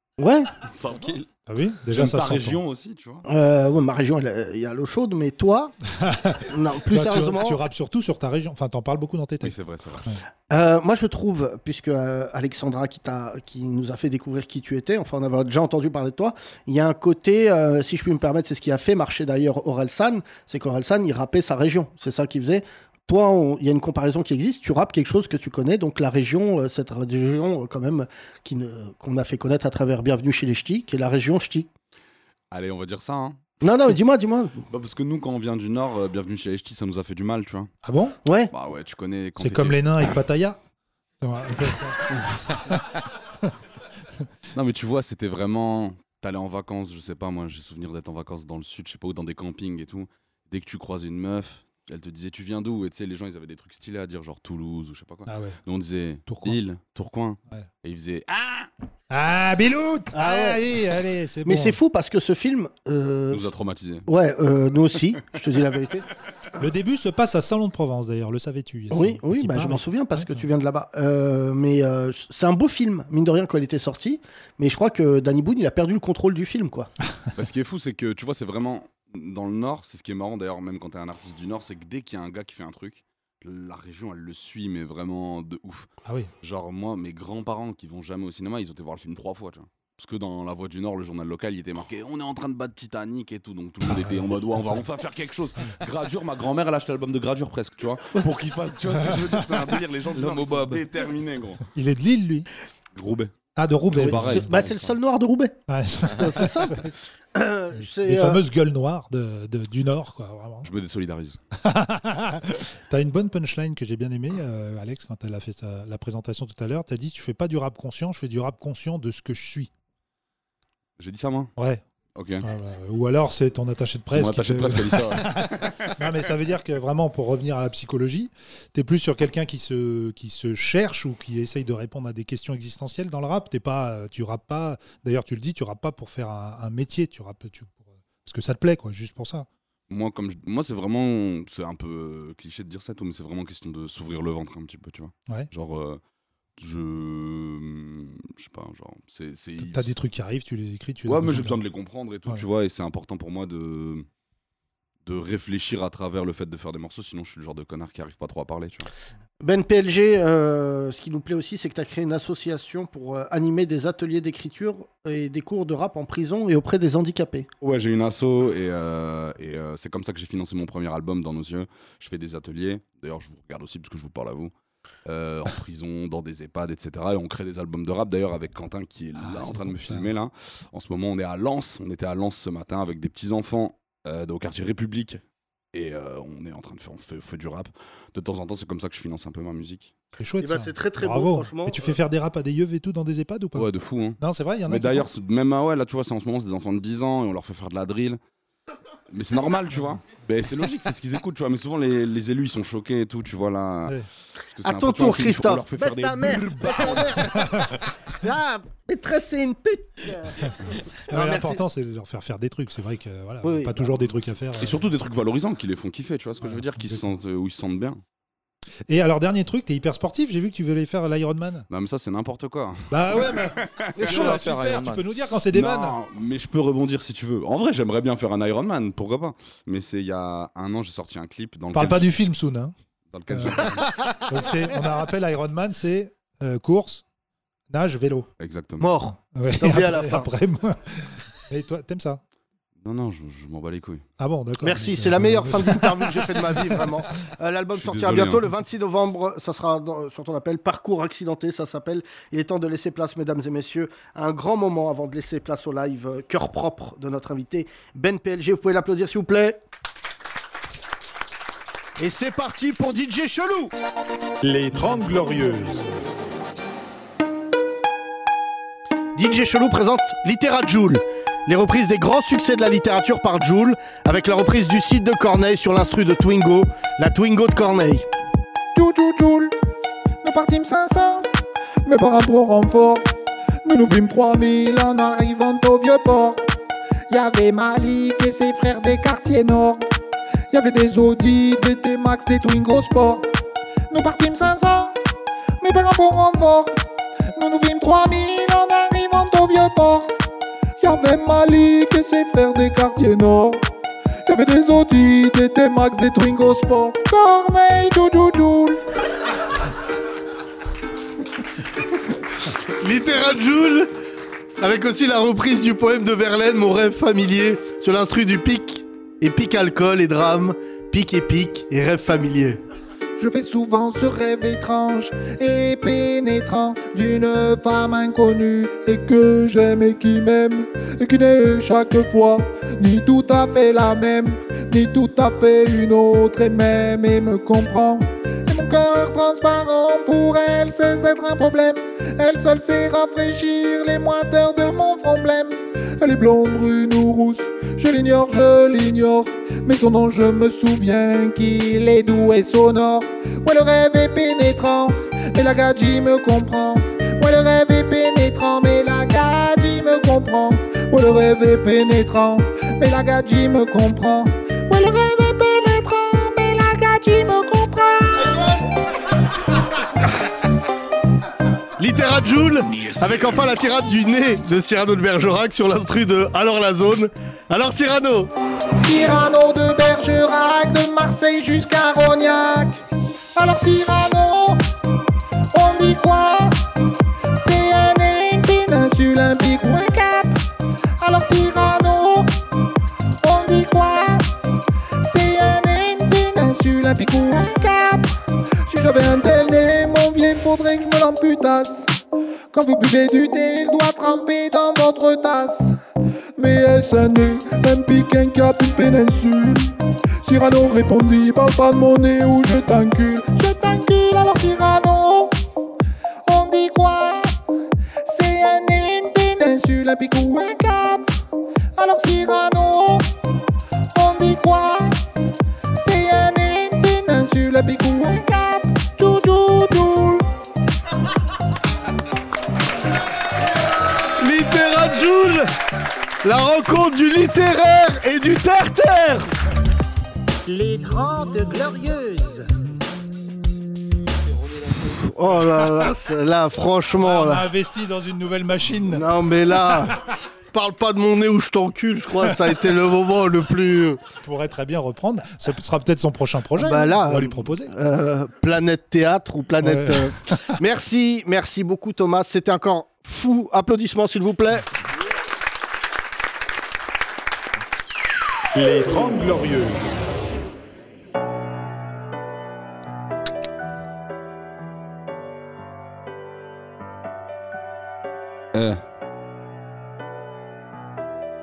Ouais. Tranquille. Ah oui Déjà, J'aime ça ta s'entend. région aussi, tu vois. Euh, ouais, ma région, elle a- il y a l'eau chaude, mais toi, non, plus Toi, tu- sérieusement, Tu, rappes surtout sur ta région, enfin, t'en parles beaucoup dans tes textes. Oui, c'est vrai, c'est vrai. euh, moi je trouve, puisque euh, Alexandra qui, t'a- qui nous a fait découvrir qui tu étais, enfin on avait déjà entendu parler de toi, il y a un côté, euh, si je puis me permettre, c'est ce qui a fait marcher d'ailleurs Orelsan, c'est qu'Orelsan il rappait sa région, c'est ça qu'il faisait. Toi, on- il y a une comparaison qui existe, tu rappes quelque chose que tu connais, donc la région, euh, cette région euh, quand même qui ne- qu'on a fait connaître à travers Bienvenue chez les Ch'tis, qui est la région Ch'ti. Allez, on va dire ça. Hein. Non, non, mais dis-moi, dis-moi. Bah, parce que nous, quand on vient du Nord, euh, bienvenue chez les Ch'tis, ça nous a fait du mal, tu vois. Ah bon Ouais. Bah ouais, tu connais. quand C'est t'étais- Ah. comme les nains avec Pataya. Ça va, ok. Non, mais tu vois, c'était vraiment. T'allais en vacances, je sais pas, moi, j'ai souvenir d'être en vacances dans le sud, je sais pas où, dans des campings et tout. Dès que tu croisais une meuf, elle te disait, tu viens d'où Et tu sais, les gens, ils avaient des trucs stylés à dire, genre Toulouse ou je sais pas quoi. Ah ouais. Nous, on disait Tourcoing. Lille, Tourcoing. Ouais. Et ils faisaient Ah Ah, Bilout Ah ouais. Allez, allez, c'est bon. Mais c'est fou parce que ce film. euh, Nous a traumatisés. Ouais, euh, nous aussi, je te dis la vérité. Le début se passe à Salon de Provence, d'ailleurs, le savais-tu Yacine Oui, oui, Petit bah, pain, je m'en mais- souviens parce que tu viens de là-bas. Euh, mais euh, c'est un beau film, mine de rien, quand il était sorti. Mais je crois que Danny Boone, il a perdu le contrôle du film, quoi. Bah, ce qui est fou, c'est que tu vois, c'est vraiment dans le Nord. C'est ce qui est marrant d'ailleurs, même quand t'es un artiste du Nord, c'est que dès qu'il y a un gars qui fait un truc, la région elle le suit, mais vraiment de ouf. Ah oui. Genre, moi, mes grands-parents qui vont jamais au cinéma, ils ont été voir le film trois fois, tu vois. Parce que dans La Voix du Nord, le journal local, il était marqué On est en train de battre Titanic et tout. Donc tout le monde était en mode Ouais, on va enfin faire quelque chose. Gradure, ma grand-mère, elle a acheté l'album de Gradure presque, tu vois. Pour qu'il fasse, tu vois ce que je veux dire, c'est un délire. Les gens du L'homme Nord, ils au sont bob. déterminés, gros. Il est de Lille, lui Roubaix. Ah, de Roubaix. C'est pareil, Bah, c'est le sol noir de Roubaix. Ouais. C'est c'est ça. Euh, c'est, Les euh, fameuses gueules noires de- de- du Nord, quoi, vraiment. Je me désolidarise. T'as une bonne punchline que j'ai bien aimée, euh, Alex, quand elle a fait sa- la présentation tout à l'heure. T'as dit Tu fais pas du rap conscient, je fais du rap conscient de ce que je suis. J'ai dit ça, moi Ouais. Ok. Ouais, bah, ou alors c'est ton attaché de C'est mon presse. attaché qui de te- presse qui a dit ça, ouais. non, mais ça veut dire que vraiment, pour revenir à la psychologie, t'es plus sur quelqu'un qui se, qui se cherche ou qui essaye de répondre à des questions existentielles dans le rap. T'es pas, euh, tu rappes pas, d'ailleurs, tu le dis, tu rappes pas pour faire un, un métier, tu rappes tu- pour- euh, parce que ça te plaît, quoi, juste pour ça. Moi, comme je- moi, c'est vraiment, c'est un peu euh, cliché de dire ça, tout, mais c'est vraiment question de s'ouvrir le ventre un petit peu, tu vois. Ouais. Genre, euh, je, je sais pas, genre, c'est, c'est. T'as des trucs qui arrivent, tu les écris, tu les as Ouais, mais besoin j'ai de- besoin de les comprendre et tout, hein. Ouais. tu vois, et c'est important pour moi de de réfléchir à travers le fait de faire des morceaux, sinon je suis le genre de connard qui arrive pas trop à parler, tu vois. Ben PLG, euh, ce qui nous plaît aussi, c'est que tu as créé une association pour euh, animer des ateliers d'écriture et des cours de rap en prison et auprès des handicapés. Ouais, j'ai une asso et, euh, et, euh, c'est comme ça que j'ai financé mon premier album dans nos yeux. Je fais des ateliers. D'ailleurs, je vous regarde aussi parce que je vous parle à vous. Euh, en prison, dans des EHPAD, etc. Et on crée des albums de rap. D'ailleurs, avec Quentin qui est là Ah, en train de me filmer là. En ce moment, on est à Lens. On était à Lens ce matin avec des petits enfants euh, au quartier République Et euh, on est en train de faire, on fait, fait du rap. De temps en temps, c'est comme ça que je finance un peu ma musique. C'est chouette. Eh ben, ça. c'est très, très Bravo. beau, franchement. euh. Et tu fais faire des raps à des yeux et tout dans des EHPAD ou pas Ouais, de fou. Hein. Non, c'est vrai, il y en a Mais qui d'ailleurs, font. c'est- même ah ouais, là, tu vois, c'est en ce moment, c'est des enfants de 10 ans et on leur fait faire de la drill. Mais c'est normal, tu vois. Mais c'est logique, c'est ce qu'ils écoutent, tu vois. Mais souvent, les, les élus, ils sont choqués et tout, tu vois là. Ouais. Parce que c'est un peu, Attends tu vois, ton on fait- on leur Christophe, fait faire baisse des ta mère, brrr, baisse ta mère. Ah, maîtresse, c'est une pute. Ah, Non, mais merci. L'important, c'est de leur faire faire des trucs. C'est vrai que voilà, Oui, on a oui, pas bah. toujours des trucs à faire. euh. Et surtout des trucs valorisants qui les font kiffer, tu vois ce que je veux dire, qui se sentent, euh, où ils se sentent bien. Et alors, dernier truc, t'es hyper sportif. J'ai vu que tu voulais faire l'Ironman. Non, mais ça, c'est n'importe quoi. Bah ouais, mais c'est chaud, là, super. tu peux nous dire quand c'est des Non, vannes. mais je peux rebondir si tu veux. En vrai, j'aimerais bien faire un Ironman, pourquoi pas. Mais c'est il y a un an, j'ai sorti un clip dans Parle lequel. pas du film Soon. Hein. Dans lequel Euh, donc c'est- on a rappelé Ironman, c'est euh, course, nage, vélo. Exactement. Mort. Tant pis après, à la fin. après, moi. Et toi, t'aimes ça Non, non, je, je m'en bats les couilles. Ah bon, d'accord. Merci, Donc, c'est la euh, meilleure fin d'interview que j'ai fait de ma vie, vraiment. Euh, L'album suis sortira désolé, bientôt hein. le 26 novembre. Ça sera dans- euh, sur ton appel Parcours accidenté, ça s'appelle. Il est temps de laisser place, mesdames et messieurs, à un grand moment avant de laisser place au live euh, cœur propre de notre invité Ben PLG. Vous pouvez l'applaudir, s'il vous plaît. Et c'est parti pour DJ Chelou. Les 30 Glorieuses. DJ Chelou présente Littéra Joule, les reprises des grands succès de la littérature par Joule, avec la reprise du site de Corneille sur l'instru de Twingo, la Twingo de Corneille. Tchou tchou tchoul, nous partîmes 500, mais par rapport au renfort, nous nous fîmes 3000 en arrivant au vieux port. Y avait Malik et ses frères des quartiers nord, y avait des Audi, des T-Max, des Twingo Sport. Nous partîmes 500, mais par rapport au renfort, nous nous fîmes 3000 en arrivant au vieux port. Y avait Malik et ses frères des quartiers nord. Y avait des Audi, des T-Max, des Twingo Sport. Corneille, tchou tchou tchoul. Littéra Joule, avec aussi la reprise du poème de Verlaine, Mon rêve familier, sur l'instru du pic, et pic alcool et drame, pic et pic et rêve familier. Je fais souvent ce rêve étrange et pénétrant d'une femme inconnue et que j'aime et qui m'aime et qui n'est chaque fois ni tout à fait la même, ni tout à fait une autre et même et me comprend. Et mon cœur transparent pour elle cesse d'être un problème. Elle seule sait rafraîchir les moiteurs de mon front blême. Elle est blonde, brune ou rousse, je l'ignore, je l'ignore. Mais son nom, je me souviens qu'il est doux et sonore. Ouais, le rêve est pénétrant, mais la gadji me comprend. Ouais, le rêve est pénétrant, mais la gadji me comprend. Ouais, le rêve est pénétrant, mais la gadji me comprend. Ouais, le rêve est pénétrant, mais la gadji me comprend. Littéra Joule, avec enfin la tirade du nez de Cyrano de Bergerac sur l'instru de Alors la zone. Alors Cyrano Cyrano de Bergerac, de Marseille jusqu'à Rognac. Alors Cyrano, on dit quoi C'est un une péninsule, un pic ou un cap. Alors Cyrano, on dit quoi C'est un une péninsule, un pic ou un cap. Si j'avais un tel nez, mon vieil, faudrait que je me l'amputasse. Quand vous buvez du thé, il doit tremper dans votre tasse. Mais est-ce un nez, un pic, un cap, une péninsule Cyrano répondit, parle pas de mon nez ou je t'encule. Je t'encule, alors Cyrano, on dit quoi C'est un nez, une péninsule, un pic ou un cap Alors Cyrano, on dit quoi C'est un nez, une péninsule, un pic ou un cap Tchou tchou tchou Littéra Joule, la rencontre du littéraire et du tartare Les 30 Glorieuses. Oh là là, c'est- là franchement Ah, On a là. investi dans une nouvelle machine. Non mais là, parle pas de mon nez où je t'encule, je crois que ça a été le moment le plus... euh, pourrait très bien reprendre. Ce sera peut-être son prochain projet. Bah là, on va euh, lui proposer. euh, planète théâtre ou planète... Ouais. euh, Merci, merci beaucoup Thomas, c'était encore fou. Applaudissements s'il vous plaît. Les 30 Glorieuses. Euh.